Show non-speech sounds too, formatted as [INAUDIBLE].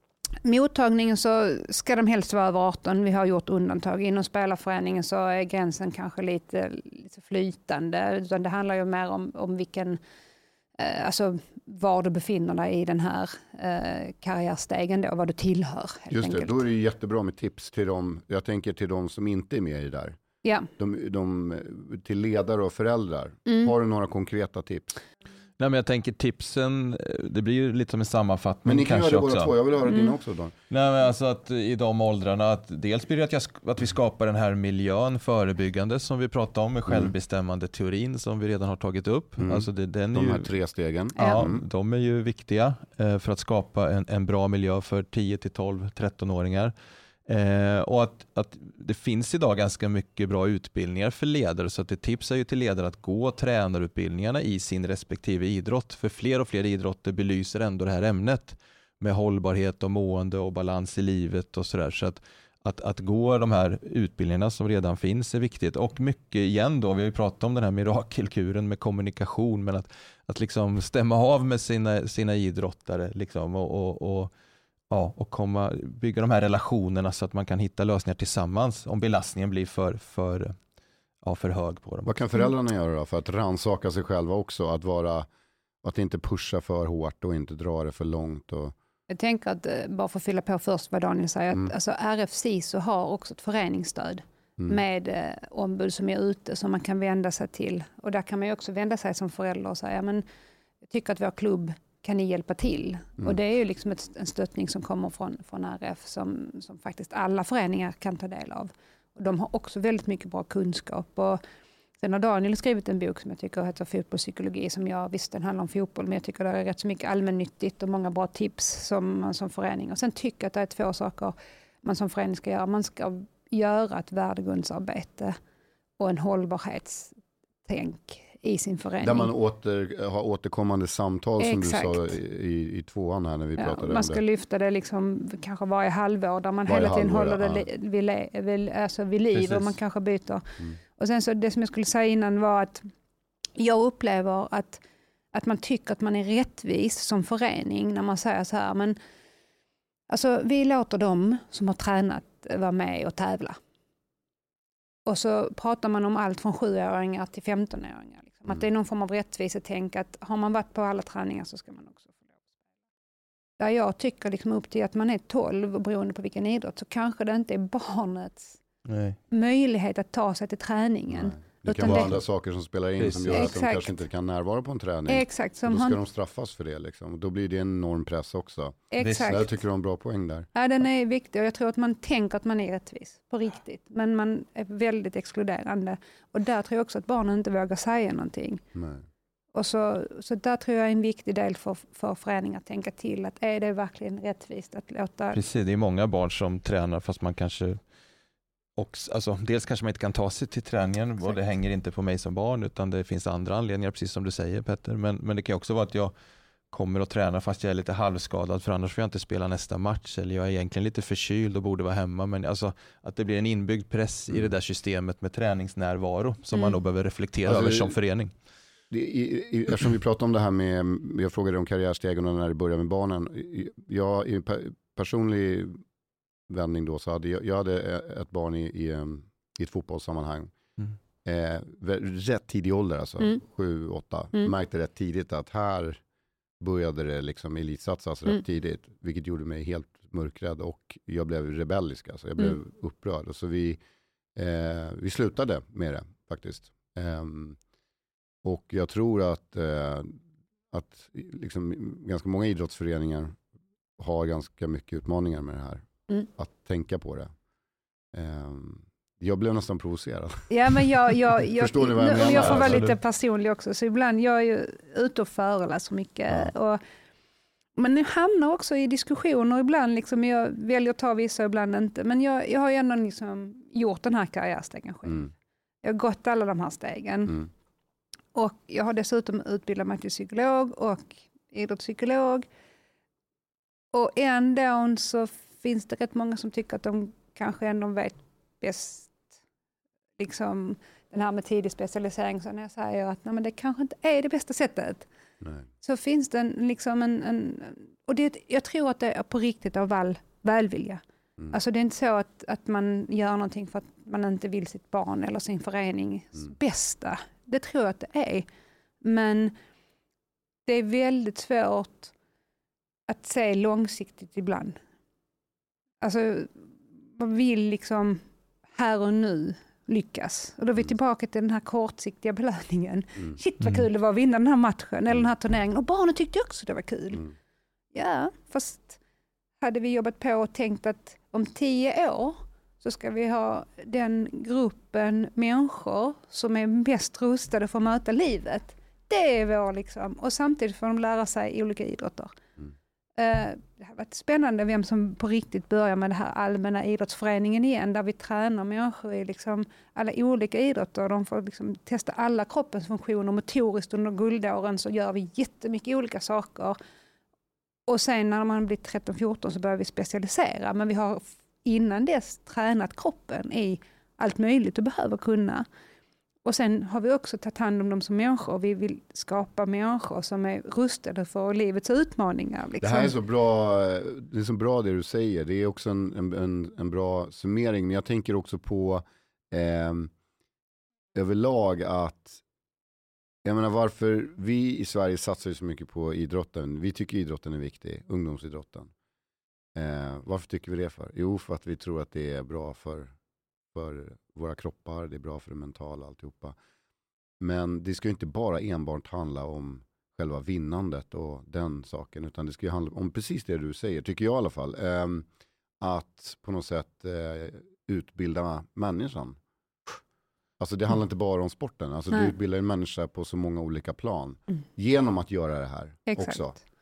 mottagningen så ska de helst vara över 18. Vi har gjort undantag. Inom spelarföreningen så är gränsen kanske lite, lite flytande. Utan det handlar ju mer om, om vilken, eh, alltså var du befinner dig i den här eh, karriärstegen då, vad du tillhör. Just det, enkelt. då är det jättebra med tips till dem, jag tänker till de som inte är med i det där. Ja. De, de, till ledare och föräldrar. Mm. Har du några konkreta tips? Nej, men jag tänker tipsen, det blir ju lite som en sammanfattning. Men ni kan göra det båda två, jag vill höra mm. dina också. Då. Nej, men alltså att i de åldrarna, att dels blir det att, jag, att vi skapar den här miljön förebyggande som vi pratade om med mm. självbestämmande teorin som vi redan har tagit upp. Mm. Alltså det, den de här ju, tre stegen. Ja, mm. de är ju viktiga eh, för att skapa en, en bra miljö för 10 till 12, 13-åringar. Eh, och att, att det finns idag ganska mycket bra utbildningar för ledare så att det tipsar ju till ledare att gå tränarutbildningarna i sin respektive idrott. För fler och fler idrotter belyser ändå det här ämnet med hållbarhet och mående och balans i livet och sådär. Så att, att, att gå de här utbildningarna som redan finns är viktigt och mycket igen då, vi har ju pratat om den här mirakelkuren med kommunikation men att, att liksom stämma av med sina, sina idrottare liksom och, och, och ja, och komma, bygga de här relationerna så att man kan hitta lösningar tillsammans om belastningen blir för, för, ja, för hög på dem. Vad kan föräldrarna göra då för att ransaka sig själva också? Att, vara, att inte pusha för hårt och inte dra det för långt? Och... Jag tänker att, eh, bara för att fylla på först vad Daniel säger, mm. att alltså RFC har också ett föreningsstöd mm. med eh, ombud som är ute som man kan vända sig till. Och där kan man också vända sig som förälder och säga, men jag tycker att vår klubb kan ni hjälpa till? Mm. Och det är ju liksom ett, en stöttning som kommer från, från RF som, som faktiskt alla föreningar kan ta del av. Och de har också väldigt mycket bra kunskap. Och sen har Daniel skrivit en bok som jag tycker heter Fotbollspsykologi, som jag visst den handlar om fotboll, men jag tycker det är rätt så mycket allmännyttigt och många bra tips som man som förening. Och sen tycker jag att det är två saker man som förening ska göra. Man ska göra ett värdegrundsarbete och en hållbarhetstänk i sin förening. Där man åter, har återkommande samtal Exakt. som du sa i, i tvåan här när vi ja, pratade om det. Man ska lyfta det liksom, kanske varje halvår där man varje hela tiden halvår, håller det ja. vid, vid, alltså vid liv Precis. och man kanske byter. Mm. Och sen så det som jag skulle säga innan var att jag upplever att, att man tycker att man är rättvis som förening när man säger så här, men alltså, vi låter dem som har tränat vara med och tävla. Och så pratar man om allt från sjuåringar till 15-åringar. Liksom. Mm. Att det är någon form av rättvisetänk att har man varit på alla träningar så ska man också få lov. Där jag tycker liksom upp till att man är 12, och beroende på vilken idrott, så kanske det inte är barnets Nej. möjlighet att ta sig till träningen. Nej. Det kan vara det- andra saker som spelar in som Precis. gör att de Exakt. kanske inte kan närvara på en träning. Exakt, som då ska han, de straffas för det. Liksom. Och Då blir det en enorm press också. exakt. Jag tycker du har en bra poäng där. Ja, den är viktig och jag tror att man tänker att man är rättvis på riktigt. Men man är väldigt exkluderande. Och där tror jag också att barnen inte vågar säga någonting. Nej. Och så, så där tror jag är en viktig del för, för föreningar att tänka till. Att är det verkligen rättvist att låta... Precis, det är många barn som tränar fast man kanske också, alltså, dels kanske man inte kan ta sig till träningen och Exakt. det hänger inte på mig som barn utan det finns andra anledningar precis som du säger Petter. Men, men det kan också vara att jag kommer att träna fast jag är lite halvskadad för annars får jag inte spela nästa match eller jag är egentligen lite förkyld och borde vara hemma. Men alltså att det blir en inbyggd press i det där systemet med träningsnärvaro som man Mm. nog behöver reflektera Alltså, över som förening. Det, i, i, eftersom vi pratade om det här med, jag frågade om karriärstegen och när det började med barnen. Jag, per, personlig vändning då så hade jag, jag hade ett barn i, i, em, i ett fotbollssammanhang. Mm. Eh, rätt tidig ålder alltså, Mm. sju, åtta. Mm. Märkte rätt tidigt att här började det liksom elitsatsas Mm. rätt tidigt. Vilket gjorde mig helt mörkrädd och jag blev rebellisk. Alltså. Jag blev Mm. upprörd. Och så vi, eh, vi slutade med det faktiskt. Ehm, och jag tror att, eh, att liksom, ganska många idrottsföreningar har ganska mycket utmaningar med det här. Mm. Att tänka på det. Ehm, jag blev nästan provocerad. Ja, men jag, jag, [LAUGHS] jag, Förstår ni vad jag nu- menar? Jag får vara Alltså, lite personlig också, så ibland, jag är ju ute och föreläser mycket. Och, men jag hamnar också i diskussioner ibland, liksom, jag väljer att ta vissa, ibland inte. Men jag, jag har ju ändå liksom gjort den här karriärstegen själv. Mm, Jag har gått alla de här stegen. mm, Och jag har dessutom utbildat mig till psykolog och idrottspsykolog. Och ändå så finns det rätt många som tycker att de kanske ändå vet bäst. Liksom den här med tidig specialisering, så när jag säger att nej, men det kanske inte är det bästa sättet, nej. så finns det en, liksom en, en och det, jag tror att det är på riktigt av all välvilja. Mm. Alltså det är inte så att, att man gör någonting för att man inte vill sitt barn eller sin förenings Mm. bästa. Det tror jag att det är. Men det är väldigt svårt att se långsiktigt ibland. Alltså man vill liksom här och nu lyckas. Och då är vi Mm. tillbaka till den här kortsiktiga belöningen. Mm, Shit vad Mm. kul det var att vinna den här matchen eller den här turneringen. Och barnen tyckte också det var kul. mm, Ja, fast hade vi jobbat på och tänkt att om tio år så ska vi ha den gruppen människor som är bäst rustade för att möta livet. Det är vår liksom, och samtidigt får de lära sig olika idrotter. Eh, det har varit spännande vem som på riktigt börjar med det här allmänna idrottsföreningen igen, där vi tränar människor i liksom alla olika idrotter. De får liksom testa alla kroppens funktioner motoriskt under guldåren så gör vi jättemycket olika saker. Och sen när man blir 13-14 så börjar vi specialisera, men vi har innan dess tränat kroppen i allt möjligt du behöver kunna. Och sen har vi också tagit hand om dem som människor. Vi vill skapa människor som är rustade för livets utmaningar. Det Liksom. här är så bra, det är så bra det du säger. Det är också en, en, en, bra summering. Men jag tänker också på eh, överlag att, jag menar varför vi i Sverige satsar så mycket på idrotten. Vi tycker idrotten är viktig, ungdomsidrotten. Eh, varför tycker vi det för? Jo, för att vi tror att det är bra för, för våra kroppar, det är bra för det mentala alltihopa. Men det ska ju inte bara enbart handla om själva vinnandet och den saken. Utan det ska ju handla om precis det du säger, tycker jag i alla fall. Ehm, att på något sätt eh, utbilda människan. Alltså det handlar inte bara om sporten. Alltså du utbildar en människa på så många olika plan. Mm. Genom att göra det här Exakt. också.